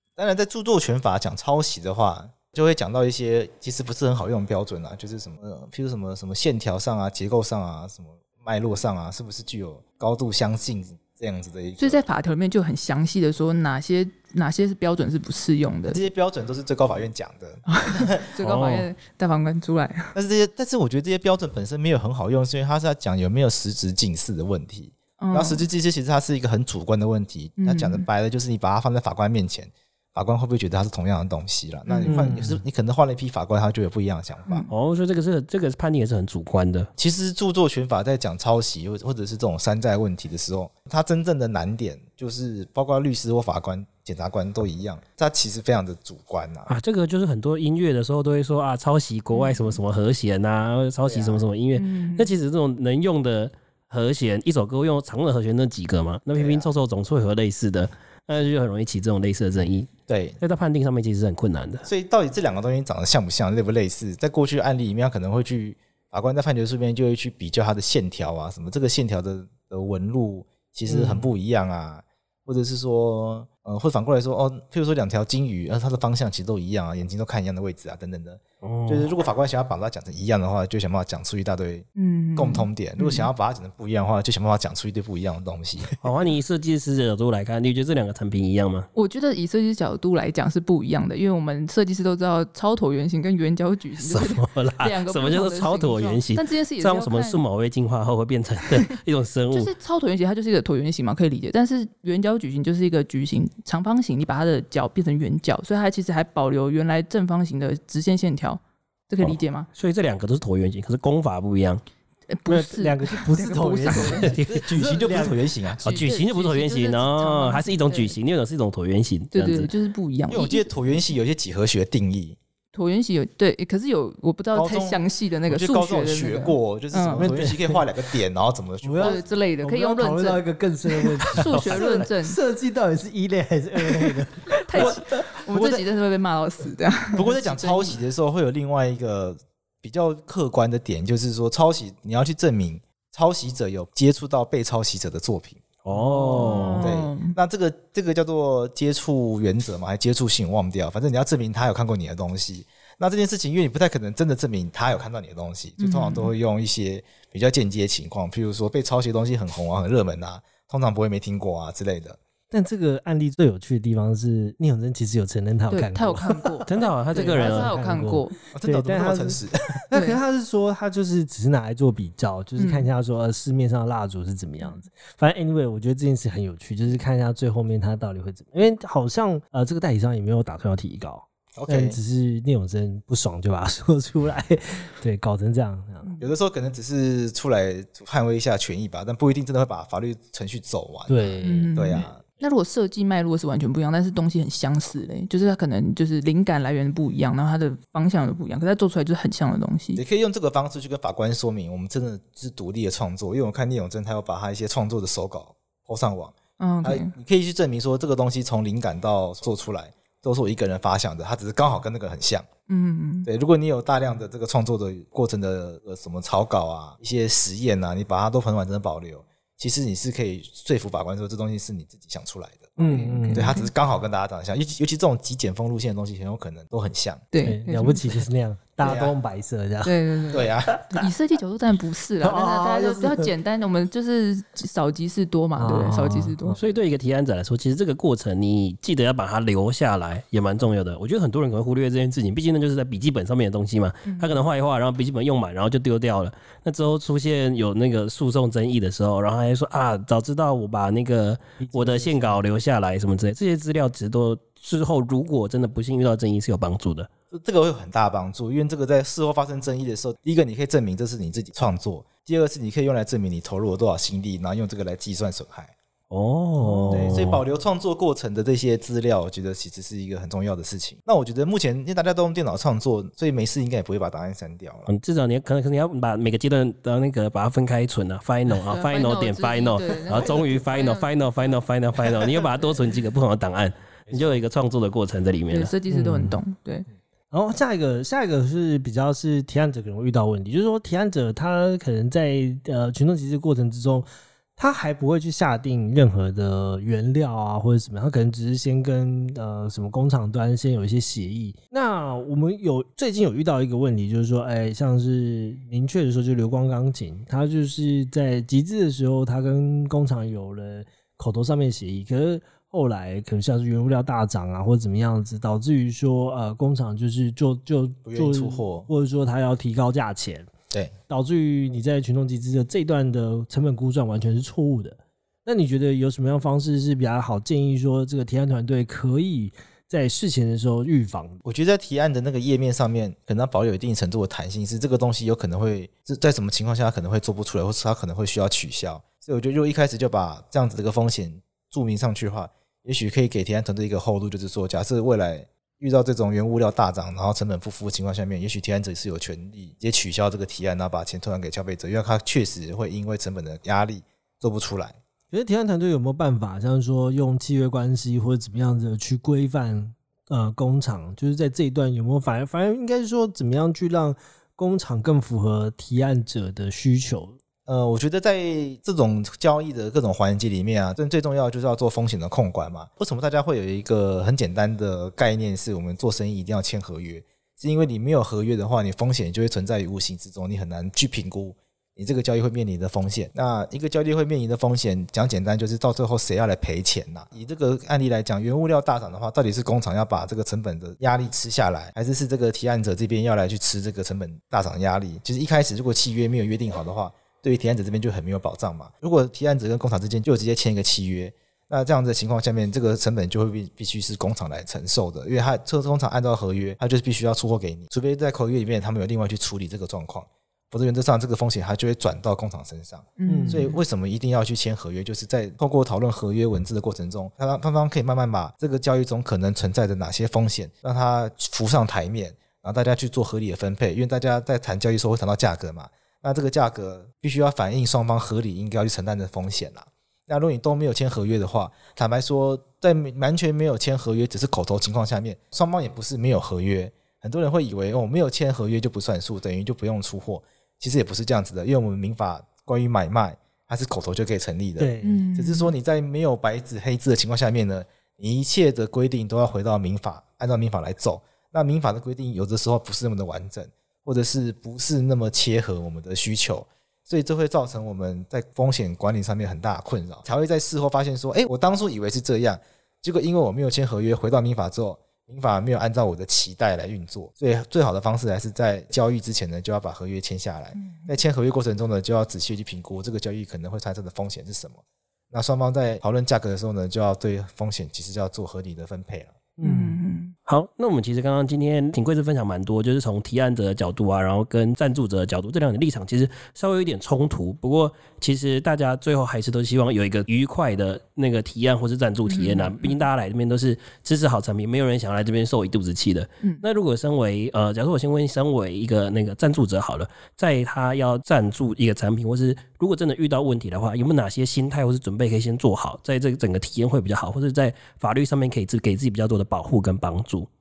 当然，在著作权法讲抄袭的话，就会讲到一些其实不是很好用的标准啊，就是什么，呃譬如什么什么线条上啊、结构上啊、什么脉络上啊，是不是具有高度相近这样子的一个？所以在法条里面就很详细的说哪些哪些是标准是不适用的哦这，些标准都是最高法院讲的，最高法院大法官出 来。但是这些，但是我觉得这些标准本身没有很好用，是因为它是在讲有没有实质近似的问题。嗯然后实质近似其实它是一个很主观的问题，嗯它讲的白了就是你把它放在法官面前，法官会不会觉得它是同样的东西了？那你换嗯也是你可能换了一批法官，他就有不一样的想法。嗯哦，所以这个是这个判定也是很主观的，其实著作权法在讲抄袭或或者是这种山寨问题的时候，它真正的难点就是包括律师或法官、检察官都一样，它其实非常的主观呐、啊，这个就是很多音乐的时候都会说啊，抄袭国外什么什么和弦啊，抄袭什么什么音乐。嗯那其实这种能用的和弦，一首歌用常用的和弦那几个嘛，啊那拼拼凑凑总是会有类似的，那就很容易起这种类似的争议。对，所以在判定上面其实是很困难 的。所以到底这两个东西长得像不像、类不类似，在过去的案例里面，他可能会去法官在判决书边就会去比较它的线条啊，什么这个线条的的纹路其实很不一样啊，或者是说，呃，或者反过来说，哦，譬如说两条金鱼，呃，它的方向其实都一样啊，眼睛都看一样的位置啊，等等的，就是如果法官想要把它讲成一样的话，就想办法讲出一大堆嗯，共通点；如果想要把它讲成不一样的话，就想办法讲出一堆不一样的东西。好啊，你以设计师的角度来看，你觉得这两个产品一 样吗？我觉得以设计师角度来讲是不一样的，因为我们设计师都知道超椭圆形跟圆角矩什形就是么啦两？个什么叫做超椭圆形不同的形状？但这件事也是像要什么看数码微进化后会变成的一 种生就物是？超椭圆形，它就是一个椭圆形嘛，可以理解。但是圆角矩形就是一个矩形，长方形，你把它的角变成圆角，所以它其实还保留原来正方形的直线线条，这可以理解吗？所以这两个都是椭圆形，可是功法不一样。呃不没有是，两个就不是两个椭不是圆形，矩形 就不是椭圆形啊，哦，矩矩形就不是椭圆形矩形就是哦长，它是一种矩对形，另一种是一种椭圆形，对这样对，对子。就是不一 样。因为我记得椭圆形有一些几何学定义，椭圆形有对，可是有我不知道高太中详细的那个我记数得高中学有的学那个过，就是什么嗯椭圆形可以画两个点，然后怎么去 我们要画。对之类的，我可以们 要用讨论论到一证个更深的问题。。数学论证 设计到底是一类还是二类的？太我们过这集真的会被骂到死这样。不过在讲抄袭的时候，会有另外一个比较客观的点，就是说抄袭你要去证明抄袭者有接触到被抄袭者的作品。哦，对哦，那这个这个叫做接触原则嘛，还接触性忘掉，反正你要证明他有看过你的东西。那这件事情，因为你不太可能真的证明他有看到你的东西，就通常都嗯会用一些比较间接的情况，譬如说被抄袭的东西很红啊、很热门啊，通常不会没听过啊之类的。 但这个案例最有趣的地方是，聂永真其实有承认他有对看过，他有看过，真的哦， 他这对个人他说他哦有看看过过，啊、真的怎对么那但么他诚实？ 那可对是他是说，他就是只是拿来做比较，就是看一下说、呃市面上的蜡烛是怎么样子。反正 anyway，我觉得这件事很有趣，就是看一下最后面他到底会怎么样。因为好像呃这个代理商也没有打算要提高 OK，但只是聂永真不爽就把它说出 来，对，搞成这样。这样有的时候可能只是出来捍卫一下权益吧，但不一定真的会把法律程序走完。对，嗯，对啊，那如果设计脉络是完全不一样，但是东西很相似嘞，就是它可能就是灵感来源不一样，然后它的方向都不一样，可是它做出来就是很像的东也西。可以用这个方式去跟法官说明，我们真的是独立的创作。因为我看聂永真，他有把他一些创作的手稿抛上网，嗯他，OK，你可以去证明说这个东西从灵感到做出来都是我一个人发想的，他只是刚好跟那个很像。嗯，对，如果你有大量的这个创作的过程的呃什么草稿啊、一些实验啊，你把它都很完整的保留，其实你是可以说服法官说这东西是你自己想出来的。嗯嗯，对，它只是刚好跟大家长得像，尤其尤其这种极简风路线的东西，很有可能都很像。对，了不起就是那样，大啊家都用白色这样。对对对。对啊， 以设计角度当然不是啦，哦但是大家就就是比较简单，我们就是少即是多嘛，对不哦对？少即是多。所以对一个提案者来说，其实这个过程你记得要把它留下来，也蛮重要的。我觉得很多人可能忽略这件事情，毕竟那就是在笔记本上面的东西嘛。他可能画一画，然后笔记本用满，然后就丢掉了。那之后出现有那个诉讼争议的时候，然后他就说啊，早知道我把那个我的线稿留下来什么之类，这些资料其实都之后如果真的不幸遇到争议是有帮助的。这这个会有很大的帮助，因为这个在事后发生争议的时候，第一个你可以证明这是你自己创作，第二个是你可以用来证明你投入了多少心力，然后用这个来计算损害。哦，对，所以保留创作过程的这些资料，我觉得其实是一个很重要的事情。那我觉得目前因为大家都用电脑创作，所以没事应该也不会把答案删掉了。嗯，至少你可能可能要把每个阶段的那个把它分开存啊，final 啊对，final final 点之一 final，对然后终于 final final final final final，你又把它多存几个不同的档案，你就有一个创作的过程在里面对，了。嗯设计师都很懂。对，然后下一个，下一个是比较是提案者可能会遇到的问题，就是说提案者他可能在呃群众集资过程之中，他还不会去下定任何的原料啊或者什么，他可能只是先跟呃什么工厂端先有一些协议。那我们有最近有遇到一个问题，就是说，哎，像是明确的说，就流光钢琴，他就是在集资的时候，他跟工厂有了口头上面协议，可是后来可能像是原物料大涨啊，或者怎么样子，导致于说呃工厂就是就就不愿就意出货或者说他要提高价钱，对，导致于你在群众集资的这一段的成本估算完全是错误的。那你觉得有什么样的方式是比较好建议说这个提案团队可以在事前的时候预防？我觉得在提案的那个页面上面，可能要保有一定程度的弹性，是这个东西有可能会是在什么情况下它可能会做不出来，或是它可能会需要取消。所以我觉得，如果一开始就把这样子的一个风险注明上去的话，也许可以给提案团队一个后路，就是说，假设未来遇到这种原物料大涨，然后成本不符的情况下面，也许提案者是有权利直接取消这个提案，然后把钱退还给消费者，因为他确实会因为成本的压力做不出来。觉得提案团队有没有办法，像是说用契约关系或者怎么样子去规范呃工厂，就是在这一段有没有反而反而应该是说怎么样去让工厂更符合提案者的需求？呃，我觉得在这种交易的各种环节里面啊，最最重要的就是要做风险的控管嘛。为什么大家会有一个很简单的概念，是我们做生意一定要签合约？是因为你没有合约的话，你风险就会存在于无形之中，你很难去评估你这个交易会面临的风险。那一个交易会面临的风险，讲简单就是到最后谁要来赔钱呐、以这个案例来讲，原物料大涨的话，到底是工厂要把这个成本的压力吃下来，还是是这个提案者这边要来去吃这个成本大涨的压力？就是一开始如果契约没有约定好的话，对于提案者这边就很没有保障嘛。如果提案者跟工厂之间就直接签一个契约，那这样子的情况下面，这个成本就会必必须是工厂来承受的，因为它这工厂按照合约，它就是必须要出货给你，除非在合约里面他们有另外去处理这个状况，否则原则上这个风险它就会转到工厂身上。嗯，所以为什么一定要去签合约？就是在透过讨论合约文字的过程中，他让双方可以慢慢把这个交易中可能存在的哪些风险，让它浮上台面，然后大家去做合理的分配。因为大家在谈交易的时候会谈到价格嘛，那这个价格必须要反映双方合理应该要去承担的风险啦。那如果你都没有签合约的话，坦白说，在完全没有签合约，只是口头情况下面，双方也不是没有合约。很多人会以为哦，没有签合约就不算数，等于就不用出货。其实也不是这样子的，因为我们民法关于买卖，它是口头就可以成立的。，对，嗯，只是说你在没有白纸黑字的情况下面呢，你一切的规定都要回到民法，按照民法来走。那民法的规定有的时候不是那么的完整，或者是不是那么切合我们的需求，所以这会造成我们在风险管理上面很大的困扰，才会在事后发现说，哎，我当初以为是这样，结果因为我没有签合约，回到民法之后。民法没有按照我的期待来运作，所以最好的方式还是在交易之前呢，就要把合约签下来。在签合约过程中呢，就要仔细地去评估这个交易可能会产生的风险是什么。那双方在讨论价格的时候呢，就要对风险其实就要做合理的分配了。嗯，嗯，好，那我们其实刚刚今天挺贵是分享蛮多，就是从提案者的角度啊，然后跟赞助者的角度，这两点立场其实稍微有一点冲突。不过其实大家最后还是都希望有一个愉快的那个提案或是赞助体验啊。毕竟大家来这边都是支持好产品，没有人想来这边受一肚子气的。嗯那如果身为呃，假如我先问，身为一个那个赞助者好了，在他要赞助一个产品，或是如果真的遇到问题的话，有没有哪些心态或是准备可以先做好，在这个整个体验会比较好，或者在法律上面可以自给自己比较多的保护跟帮助？